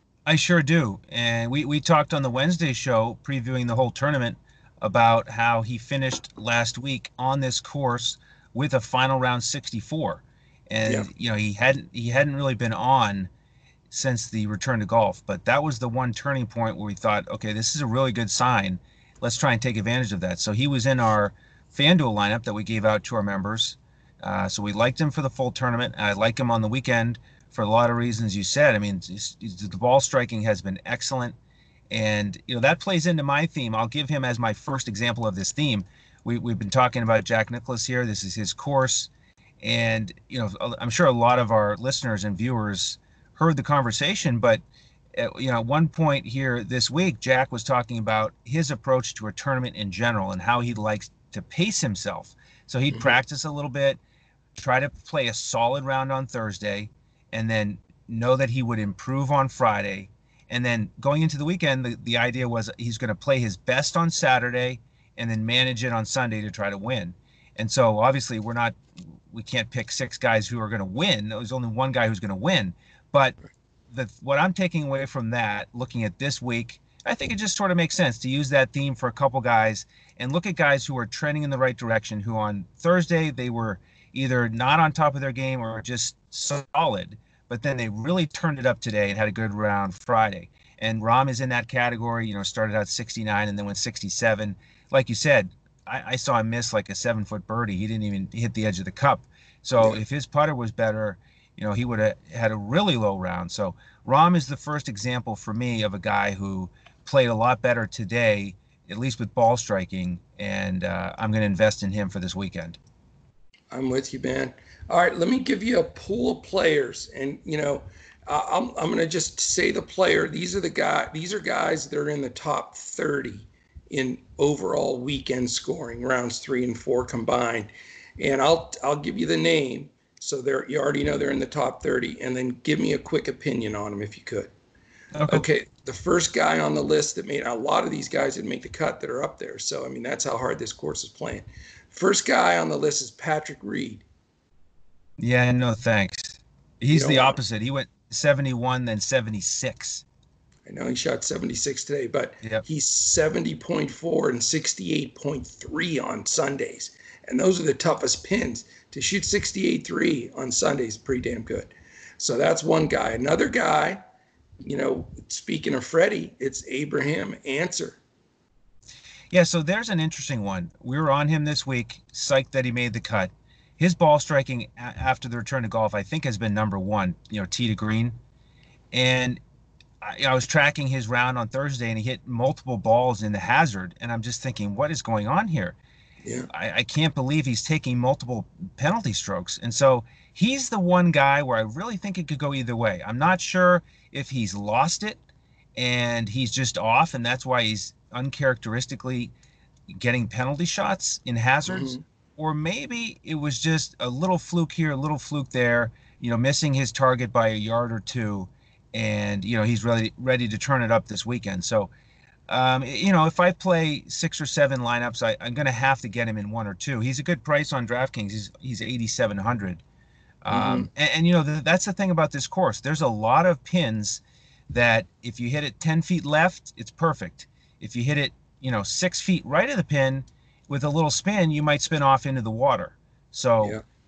I sure do. And we, we talked on the Wednesday show previewing the whole tournament about how he finished last week on this course with a final round 64. And yeah. you know, he hadn't he hadn't really been on since the return to golf. But that was the one turning point where we thought, okay, this is a really good sign. Let's try and take advantage of that. So he was in our FanDuel lineup that we gave out to our members. Uh, so we liked him for the full tournament. I like him on the weekend for a lot of reasons you said. I mean, the ball striking has been excellent. And, you know, that plays into my theme. I'll give him as my first example of this theme. We, we've been talking about Jack Nicklaus here. This is his course. And, you know, I'm sure a lot of our listeners and viewers heard the conversation, but at, you know, at one point here this week, Jack was talking about his approach to a tournament in general and how he likes to pace himself. So he'd mm-hmm. practice a little bit, try to play a solid round on Thursday, and then know that he would improve on Friday. And then going into the weekend, the, the idea was he's going to play his best on Saturday and then manage it on Sunday to try to win. And so obviously we're not we can't pick six guys who are going to win. There's only one guy who's going to win. But the what I'm taking away from that, looking at this week, I think it just sort of makes sense to use that theme for a couple guys and look at guys who are trending in the right direction. Who on Thursday they were either not on top of their game or just solid, but then they really turned it up today and had a good round Friday. And Rahm is in that category. You know, started out 69 and then went 67. Like you said, I, I saw him miss like a seven foot birdie. He didn't even hit the edge of the cup. So if his putter was better you know, he would have had a really low round. So Rahm is the first example for me of a guy who played a lot better today, at least with ball striking, and uh, I'm going to invest in him for this weekend. I'm with you, man. All right, let me give you a pool of players, and you know, I'm I'm going to just say the player. These are the guy. These are guys that are in the top 30 in overall weekend scoring, rounds three and four combined. And I'll I'll give you the name so they're you already know they're in the top 30, and then give me a quick opinion on them if you could. Okay. okay. The first guy on the list that made a lot of these guys didn't make the cut that are up there. So I mean that's how hard this course is playing. First guy on the list is Patrick Reed. Yeah, no thanks. He's the opposite. He went 71, then 76. I know he shot 76 today, but yep. he's 70.4 and 68.3 on Sundays. And those are the toughest pins. To shoot 68.3 on Sundays, is pretty damn good. So that's one guy. Another guy, you know, speaking of Freddie, it's Abraham Ancer. Yeah, so there's an interesting one. We were on him this week, psyched that he made the cut. His ball striking after the return to golf, I think, has been number one, you know, tee to green. And I, I was tracking his round on Thursday and he hit multiple balls in the hazard. And I'm just thinking, what is going on here? Yeah. I, I can't believe he's taking multiple penalty strokes. And so he's the one guy where I really think it could go either way. I'm not sure if he's lost it and he's just off, and that's why he's uncharacteristically getting penalty shots in hazards. Mm-hmm. Or maybe it was just a little fluke here, a little fluke there, you know, missing his target by a yard or two. And, you know, he's ready, ready to turn it up this weekend. So, um, you know, if I play six or seven lineups, I, am going to have to get him in one or two. He's a good price on DraftKings. He's he's 8,700. Um, mm-hmm. and, and, you know, the, that's the thing about this course. There's a lot of pins that if you hit it 10 feet left, it's perfect. If you hit it, you know, six feet right of the pin with a little spin, you might spin off into the water. So yeah.